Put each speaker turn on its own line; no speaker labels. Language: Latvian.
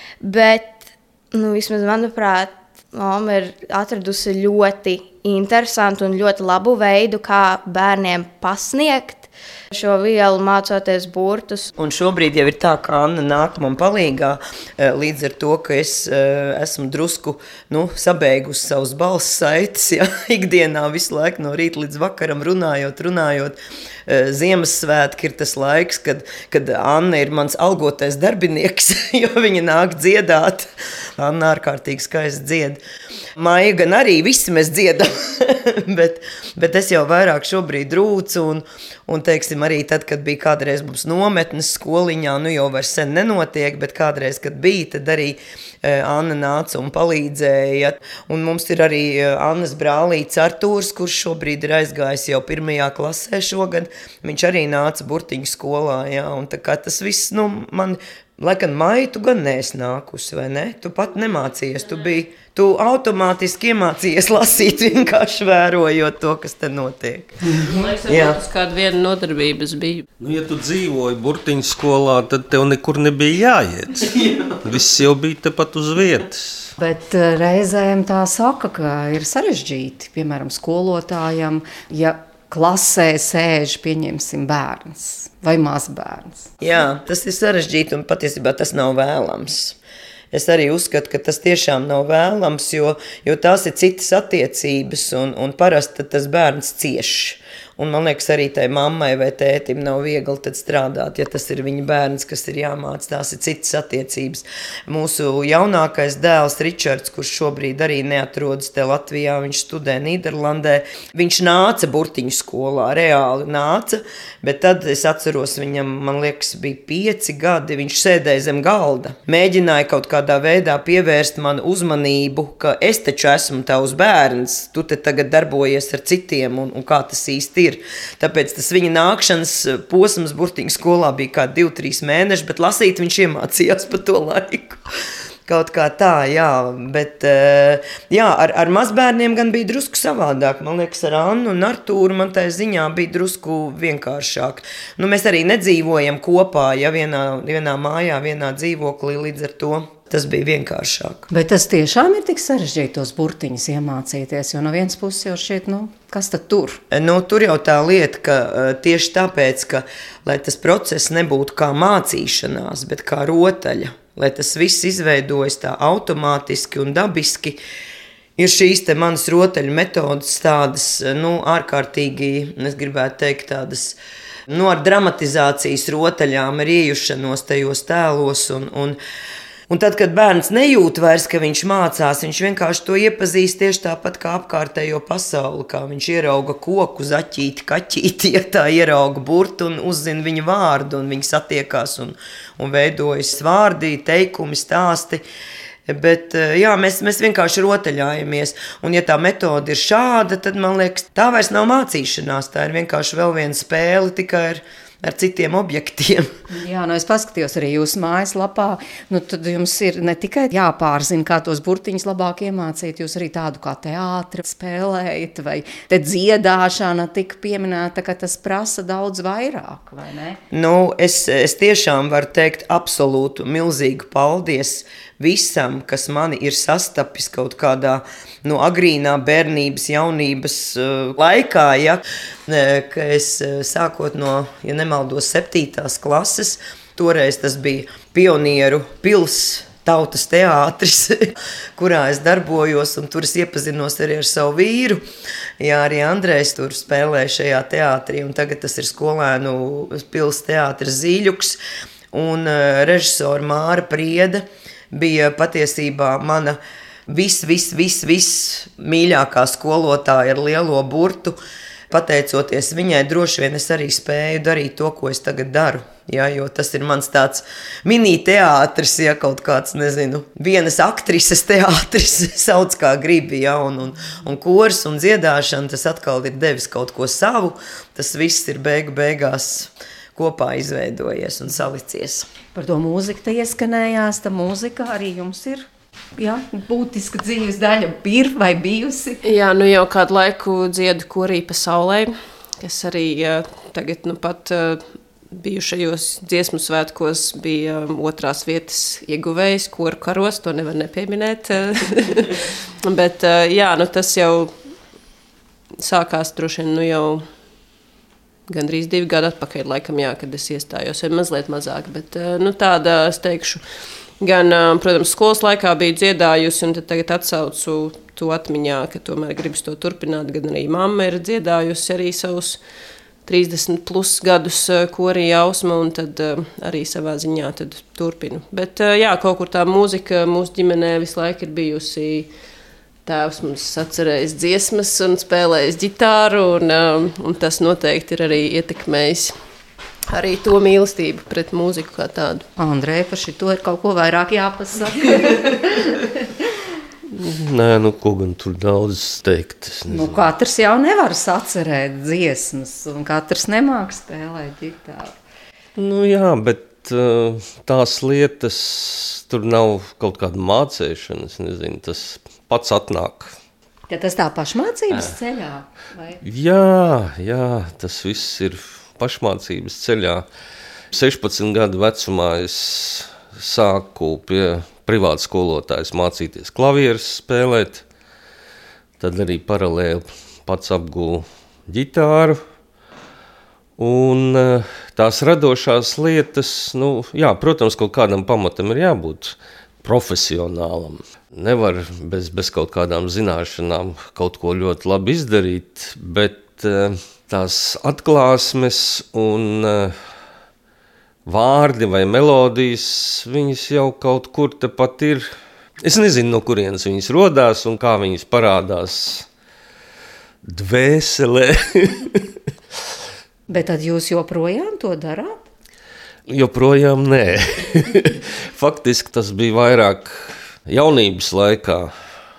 Bet, nu, vismaz manuprāt, Mama ir atradusi ļoti interesantu un ļoti labu veidu, kā bērniem pasniegt šo vielu, mācoties burtus.
Un šobrīd jau ir tā, ka Anna nāk man palīdzīgā, līdz ar to, ka es esmu drusku nu, sabeigusi savus balss saites, ja ikdienā visu laiku no rīta līdz vakaram runājot, runājot. Ziemassvētki ir tas laiks, kad, kad Anna ir mans algotais darbinieks, jo viņa nāk dziedāt. Anna ārkārtīgi skaisti dzied. Maija gan arī visi mēs dziedam, bet, bet es jau vairāk šobrīd rūcu un, un teiksim, arī tad, kad bija kādreiz mums nometnes skoliņā, nu jau vairs sen nenotiek, bet kādreiz, kad bija, tad arī Anna nāca un palīdzēja. Un mums ir arī Annas brālīts Artūrs, kurš šobrīd ir aizgājis jau pirmajā klasē šogad. Viņš arī nāca burtiņu skolā, jā, un tā kā tas viss, nu, man, lai gan maiju tu gan neesi nākusi, vai ne? Tu pat nemācījies, tu biji, tu automātiski iemācījies lasīt, vienkārši vērojot to, kas te notiek. Jā.
tas kāda viena nodarbības bija.
Nu, ja tu dzīvoji burtiņu skolā, tad tev nekur nebija jāiet. Viss jau bija tepat uz vietas.
Bet eh, reizēm tā saka, ka ir sarežģīti, piemēram, skolotājam, ja klasē sēž, pieņemsim, bērns vai mazbērns.
Jā, tas ir sarežģīti un patiesībā tas nav vēlams. Es arī uzskatu, ka tas tiešām nav vēlams, jo, jo tās ir citas attiecības, un, un parasti tas bērns cieš. Un man liekas, arī tai mammai vai tētim nav viegli strādāt, ja tas ir viņa bērns, kas ir jāmācās. Tās ir citas attiecības. Mūsu jaunākais dēls, Ričards, kurš šobrīd arī neatrodas te Latvijā, viņš studē Nīderlandē. Viņš nāca burtiņu skolā, reāli nāca, bet tad es atceros, viņam, man liekas, bija pieci gadi. Viņš sēdēja zem galda, mēģināja kaut kādā veidā pievērst manu uzmanību, ka es taču esmu tavs bērns, tu te tagad darbojies ar citiem un, un kā tas īsti ir. Tāpēc tas viņa nākšanas posms burtiņu skolā bija kā divi, trīs mēneši, bet lasīt viņš iemācījās pa to laiku. Kaut kā tā, jā, bet eh, jā, ar, ar mazbērniem gan bija drusku savādāk. Man liekas, ar Annu un Artūru man tā ziņā bija drusku vienkāršāk. Nu, mēs arī nedzīvojam kopā, ja vienā, vienā mājā, vienā dzīvoklī līdz ar to. Tas bija vienkāršāk.
Bet tas tiešām ir tik sarežģīti tos burtiņus iemācīties, jo no vienas puses jau šķiet, nu, kas tad tur?
Nu, tur jau tā lieta, ka eh, tieši tāpēc, ka lai tas process nebūtu kā mācīšanās, bet kā rotaļa, lai tas viss izveidojas tā automātiski un dabiski, ir šīs manas rotaļu metodas tādas, nu, ārkārtīgi, es gribētu teikt, tādas, nu, ar dramatizācijas rotaļām, ar iejušanos tajos tēlos un, un Un tad, kad bērns nejūt vairs, ka viņš mācās, viņš vienkārši to iepazīst tieši tāpat kā apkārtējo pasauli. Kā viņš ierauga koku, zaķīti, kaķīti, ja tā ierauga burtu un uzzina viņa vārdu, un viņi satiekās un, un veidojas vārdi, teikumi, stāsti. Bet jā, mēs, mēs vienkārši rotaļājamies. Un, ja tā metode ir šāda, tad man liekas, tā vairs nav mācīšanās. Tā ir vienkārši vēl viena spēle tikai ar ar citiem objektiem.
Jā, nu es paskatījos arī jūsu mājaslapā. Nu, tad jums ir ne tikai jāpārzina, kā tos burtiņus labāk iemācīt, jūs arī tādu kā teātri spēlējat, vai te dziedāšana tika pieminēta, ka tas prasa daudz vairāk, vai ne?
Nu, es, es tiešām varu teikt absolūtu milzīgu paldies visam, kas mani ir sastapis kaut kādā nu, agrīnā bērnības, jaunības uh, laikā. Ja, ka es uh, sākot no, ja nemaldos, septītās klases, toreiz tas bija pionieru pilsēta tautas teātris, kurā es darbojos, un tur es iepazinos arī ar savu vīru. Jā, arī Andrejs tur spēlēja šajā teātrī, un tagad tas ir skolēnu pilsētas teātris Zīļuks un režisora Māra Prieda bija patiesībā mana vis, vis, vis, vis mīļākā skolotāja ar lielo burtu. Pateicoties viņai, droši vien es arī spēju darīt to, ko es tagad daru. Ja, jo tas ir mans tāds mini-teātris, ja kaut kāds, nezinu, vienas aktrises teātris, sauc kā gribi, ja, un, un, un kurs un dziedāšana, tas atkal ir devis kaut ko savu. Tas viss ir beigu beigās kopā izveidojies un salicies.
Par to mūziku te ieskanējās, tā mūzika arī jums ir. Jā, būtiska dzīves daļa ir vai bijusi.
Jā, nu jau kādu laiku dziedu korī pasaulē, kas arī tagad nu pat bijušajos dziesmu svētkos bija otrās vietas ieguvējs, koru karos, to nevar nepieminēt. Bet jā, nu tas jau sākās droši vien nu jau gandrīz divi gadi atpakaļ, laikam, jā, kad es iestājos, vai mazliet mazāk. Bet uh, nu, tāda, es teikšu, gan, uh, protams, skolas laikā biju dziedājusi, un tagad atsaucu to atmiņā, ka tomēr gribas to turpināt, gan arī mamma ir dziedājusi arī savus 30 plus gadus eh, korī jausma, un tad arī savā ziņā turpinu. Bet jā, kaut kur tā mūzika mūsu ģimenē visu laiku ir bijusi. Tēvs mums atcerējis dziesmas un spēlējis ģitāru, un, um, un tas noteikti ir arī ietekmējis arī to mīlestību pret mūziku kā tādu.
Andrei, par šito ir kaut ko vairāk jāpasaka.
Nē, nu, ko gan tur daudz teikt.
Nu, katrs jau nevar atcerēt dziesmas, un katrs nemāks spēlēt ģitāru.
Nu, jā, bet uh, tās lietas tur nav kaut kāda mācīšana. Nezinu, tas pats atnāk.
Ja tas tā pašmācības ceļā? Vai?
Jā, jā, tas viss ir pašmācības ceļā. 16 gadu vecumā es sāku pie privāts skolotājs mācīties klavierus spēlēt. Tad arī paralēli pats apgūlu ģitāru. Un eh, tās radošās lietas, nu, jā, protams, kaut kādam pamatam ir jābūt profesionālam. Nevar bez, bez kaut kādām zināšanām kaut ko ļoti labi izdarīt, bet eh, tās atklāsmes un uh, vārdi vai melodijas, viņas jau kaut kur tepat ir. Es nezinu, no kurienes viņas radās un kā viņas parādās dvēselē.
Bet tad jūs joprojām to darāt?
Joprojām nē. Faktiski tas bija vairāk jaunības laikā.